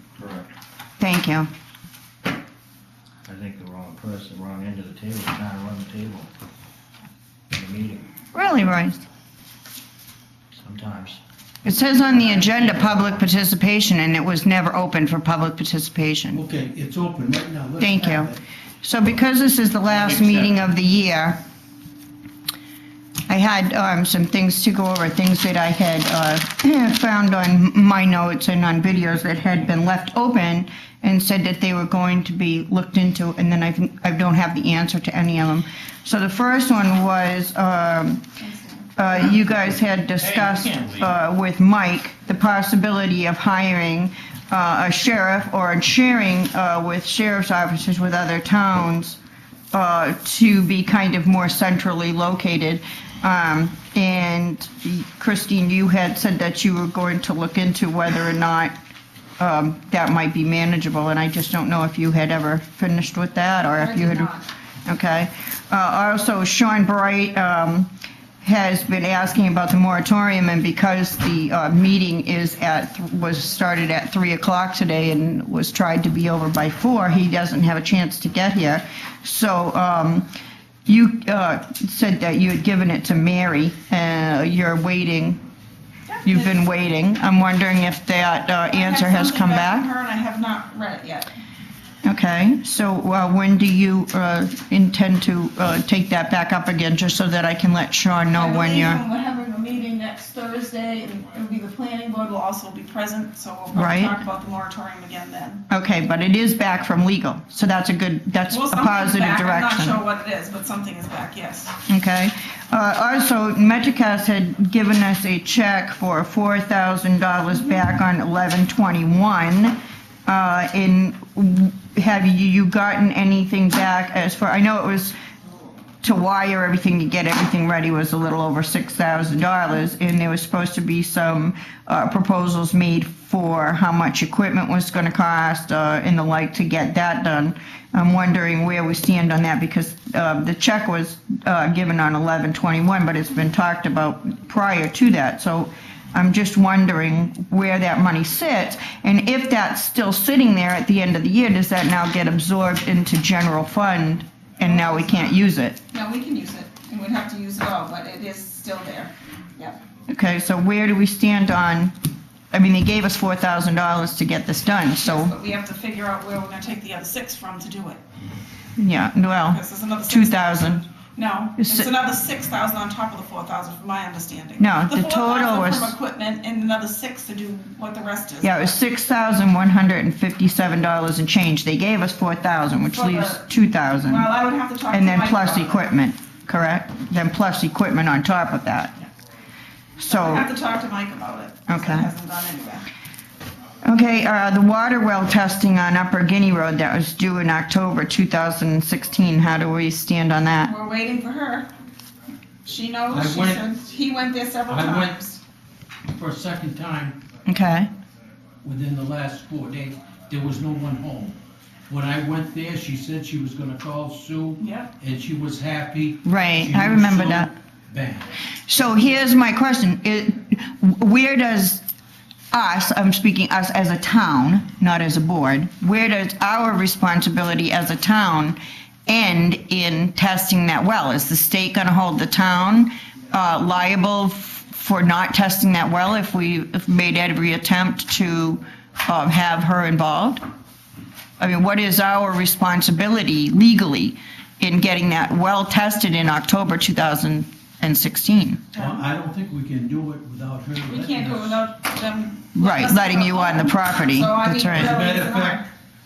Correct. Thank you. I think the wrong person, wrong end of the table, trying to run the table. In the meeting, Really, Royce? sometimes. It says on the agenda, public participation, and it was never open for public participation. Okay, it's open right now. Let's Thank have you. it. So because this is the last meeting of the year, I had um, some things to go over, things that I had uh, found on my notes and on videos that had been left open and said that they were going to be looked into, and then I can- I don't have the answer to any of them. So the first one was, um, uh, you guys had discussed uh, with Mike the possibility of hiring uh, a sheriff or sharing uh, with sheriff's officers with other towns uh, to be kind of more centrally located. Um, And Christine, you had said that you were going to look into whether or not um, that might be manageable, and I just don't know if you had ever finished with that, or if you had... did not. Okay. Uh, Also, Sean Bright um, has been asking about the moratorium, and because the uh, meeting is at, was started at 3 o'clock today and was tried to be over by 4, he doesn't have a chance to get here. So um, you uh, said that you had given it to Mary, and you're waiting, you've been waiting. I'm wondering if that uh, I have answer has something come back from back? her and I have not read it yet. Okay, so uh, when do you uh, intend to uh, take that back up again, just so that I can let Sean know I when believe you're, when We're having a meeting next Thursday, and it'll be the planning board will also be present, so we'll Right. probably talk about the moratorium again then. okay, but it is back from legal, so that's a good, that's a Well, something's positive back. I'm not direction. sure what it is, but something is back, yes. Okay, Uh, also, Metricast had given us a check for $4,000 Mm-hmm. back on 11/21. Uh, In, have you you gotten anything back as far, I know it was to wire everything, to get everything ready was a little over $6,000, and there was supposed to be some uh, proposals made for how much equipment was going to cost uh, and the like to get that done. I'm wondering where we stand on that, because uh, the check was uh, given on 11/21, but it's been talked about prior to that, so I'm just wondering where that money sits, and if that's still sitting there at the end of the year, does that now get absorbed into general fund, and now we can't use it? No, we can use it, and we'd have to use it all, but it is still there. Yep. Okay, so where do we stand on, I mean, they gave us four thousand dollars to get this done, so, But we have to figure out where we're gonna take the other six from to do it. yeah, well, This is another six. two thousand. No, It's it's si- another six thousand on top of the four thousand, from my understanding. No, the total 4,000 was- From equipment and another six to do what the rest is. Yeah, it was six thousand one hundred and fifty-seven dollars and change. They gave us four thousand, which For the- leaves two thousand. Well, I would have to talk to And then Mike plus about it. equipment, correct? Then plus equipment on top of that. I So, have to talk to Mike about it. 'cause Okay. It hasn't gone anywhere. okay, uh, the water well testing on Upper Guinea Road that was due in October two thousand and sixteen, how do we stand on that? We're waiting for her. She I knows, she went- said, he went there several I went- times. For a second time Okay, within the last four days, there was no one home. When I went there, she said she was gonna call Sue, Yeah. and she was happy. right, She I knew remember Sue. that. Bang. So here's my question. It, where does us, I'm speaking us as a town, not as a board, where does our responsibility as a town end in testing that well? Is the state going to hold the town uh, liable f- for not testing that well if we if made every attempt to uh, have her involved? I mean, what is our responsibility legally in getting that well tested in October 2016? Well, I don't think we can do it without her. We letting can't do it us- without them. Right, letting letting us you go on the home. property. So I That's mean, right. As a really, matter it's of not- fact,